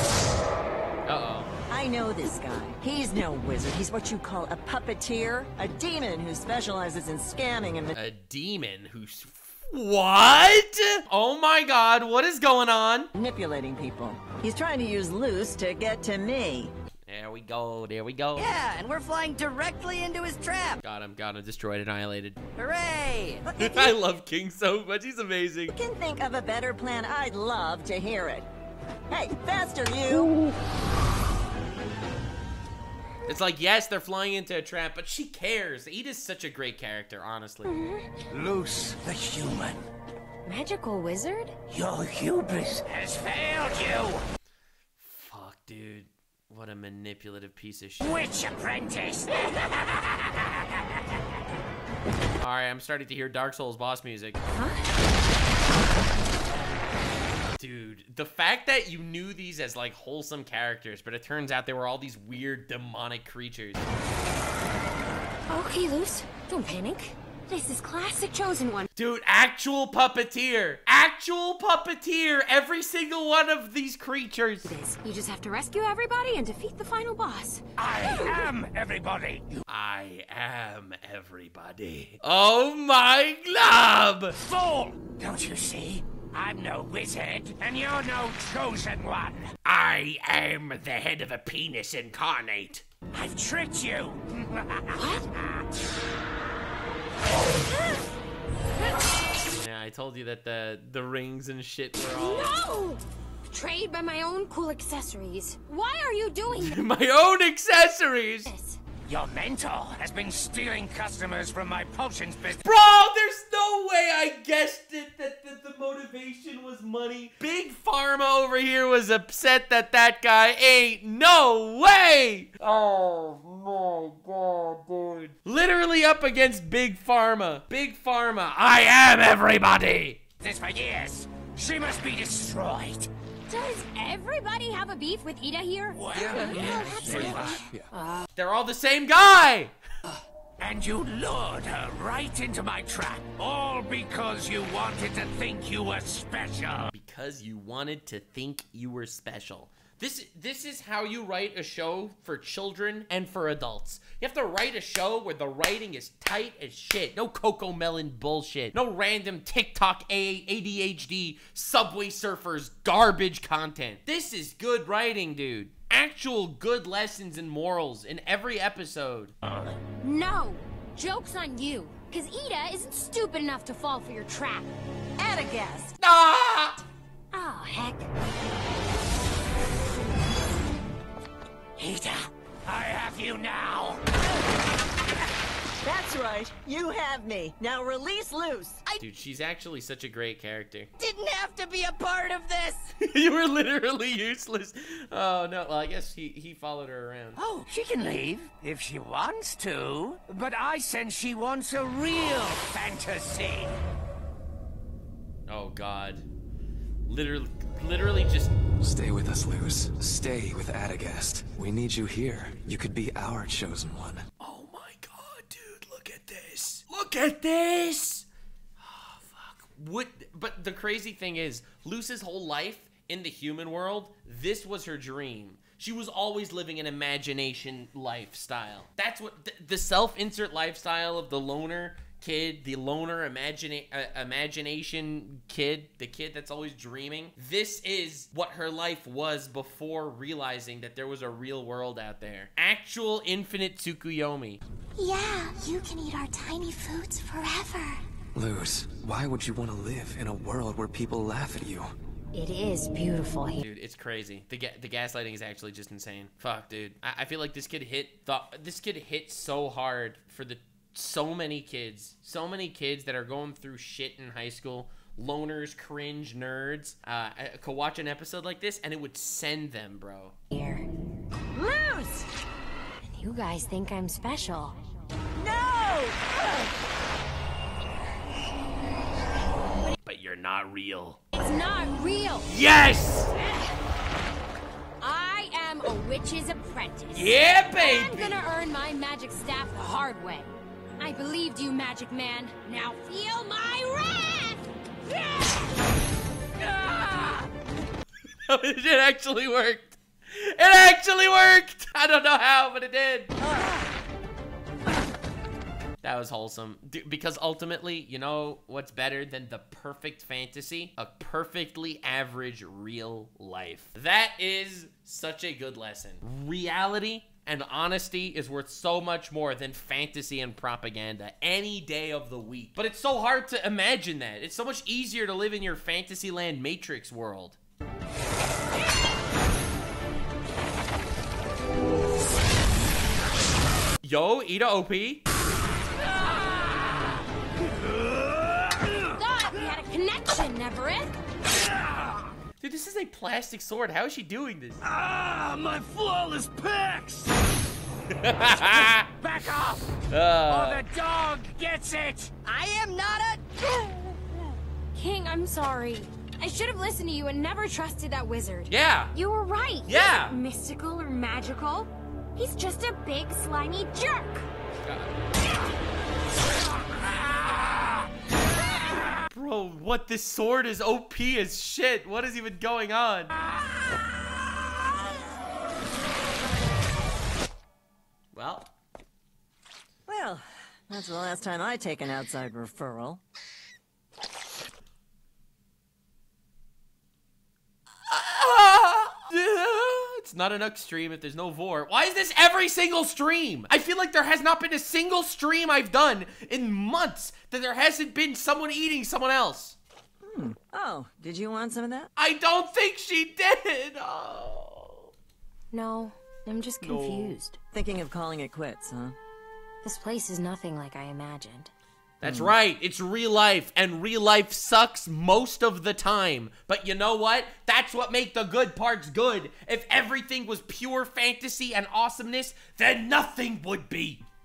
Uh-oh. I know this guy. He's no wizard. He's what you call a puppeteer, a demon who specializes in scamming and A demon who's... What? Oh my god, what is going on? manipulating people. He's trying to use Luz to get to me. There we go, there we go. Yeah, and we're flying directly into his trap. Got him, got him, destroyed, annihilated. Hooray! I love King so much, he's amazing. You can think of a better plan. I'd love to hear it. Hey, faster, you! It's like, yes, they're flying into a trap, but she cares. Eda's such a great character, honestly. Mm-hmm. Luz the human. Magical wizard? Your hubris has failed you. Fuck, dude. What a manipulative piece of shit. Witch apprentice. Alright, I'm starting to hear Dark Souls boss music. Dude, the fact that you knew these as like wholesome characters, but it turns out they were all these weird demonic creatures. Okay, Luz, don't panic. This is classic chosen one. Dude, actual puppeteer. Actual puppeteer. Every single one of these creatures. It is. You just have to rescue everybody and defeat the final boss. I am everybody. I am everybody. Oh my glob! Fool! Don't you see? I'm no wizard, and you're no chosen one. I am the head of a penis incarnate. I've tricked you. Yeah, I told you that the the rings and shit were all No! Betrayed by my own cool accessories. Why are you doing this? my own accessories. Your mentor has been stealing customers from my potions business. Bro, there's no way I guessed it that, that the motivation was money. Big Pharma over here was upset that that guy ain't no way. Oh my god, dude. Literally up against Big Pharma. Big Pharma, I am everybody. This for years. She must be destroyed. Does everybody have a beef with Eda here? Yeah, yeah, yeah. Uh, They're all the same guy. Uh, and you lured her right into my trap, all because you wanted to think you were special. Because you wanted to think you were special. This this is how you write a show for children and for adults. You have to write a show where the writing is tight as shit. No Cocomelon bullshit. No random TikTok A- ADHD Subway Surfers garbage content. This is good writing, dude. Actual good lessons and morals in every episode. No! Joke's on you. Cause Eda isn't stupid enough to fall for your trap. At a guess. Ah! Oh, heck. Eda, I have you now. That's right. You have me. Now release Luz. I Dude, she's actually such a great character. Didn't have to be a part of this. you were literally useless. Oh no, well I guess he, he followed her around. Oh, she can leave if she wants to. But I sense she wants a real fantasy. Oh God. Literally, literally just. Stay with us, Luz. Stay with Adegast. We need you here. You could be our chosen one. Oh my God, dude! Look at this. Look at this. Oh fuck. What? But the crazy thing is, Luz's whole life in the human world, this was her dream. She was always living an imagination lifestyle. That's what th- the self-insert lifestyle of the loner kid, the loner imagina- uh, imagination kid, the kid that's always dreaming. This is what her life was before realizing that there was a real world out there. Actual infinite Tsukuyomi. Yeah, you can eat our tiny foods forever. Luz, why would you want to live in a world where people laugh at you? It is beautiful here. Dude, it's crazy. The ga- the gaslighting is actually just insane. Fuck, dude. I, I feel like this kid hit the this kid hit so hard for the so many kids, so many kids that are going through shit in high school. Loners, cringe, nerds. Uh, I could watch an episode like this and it would send them, bro. Here. Luz! You guys think I'm special. No! But you're not real. It's not real. Yes! I am a witch's apprentice. Yeah, baby! I'm gonna earn my magic staff the hard way. I believed you, magic man. Now feel my wrath! Oh, it actually worked. It actually worked. I don't know how, but it did. That was wholesome. D- because ultimately, you know what's better than the perfect fantasy? A perfectly average real life. That is such a good lesson. Reality and honesty is worth so much more than fantasy and propaganda any day of the week. But it's so hard to imagine that. It's so much easier to live in your fantasyland matrix world. Yo, Eda OP. Thought we had a connection, Everett. Dude, this is a plastic sword. How is she doing this? Ah, my flawless pecs! Back off! Uh. or the dog gets it! I am not a. King, I'm sorry. I should have listened to you and never trusted that wizard. Yeah. You were right. Yeah. isn't mystical or magical. He's just a big, slimy jerk. Bro, what this sword is OP as shit. What is even going on? Well, Well, that's the last time I take an outside referral. It's not an Ux stream if there's no Vor. Why is this every single stream? I feel like there has not been a single stream I've done in months that there hasn't been someone eating someone else. Hmm. Oh, did you want some of that? I don't think she did. Oh. No, I'm just No. confused. Thinking of calling it quits, huh? This place is nothing like I imagined. That's hmm. right. It's real life, and real life sucks most of the time. But you know what? That's what make the good parts good. If everything was pure fantasy and awesomeness, then nothing would be.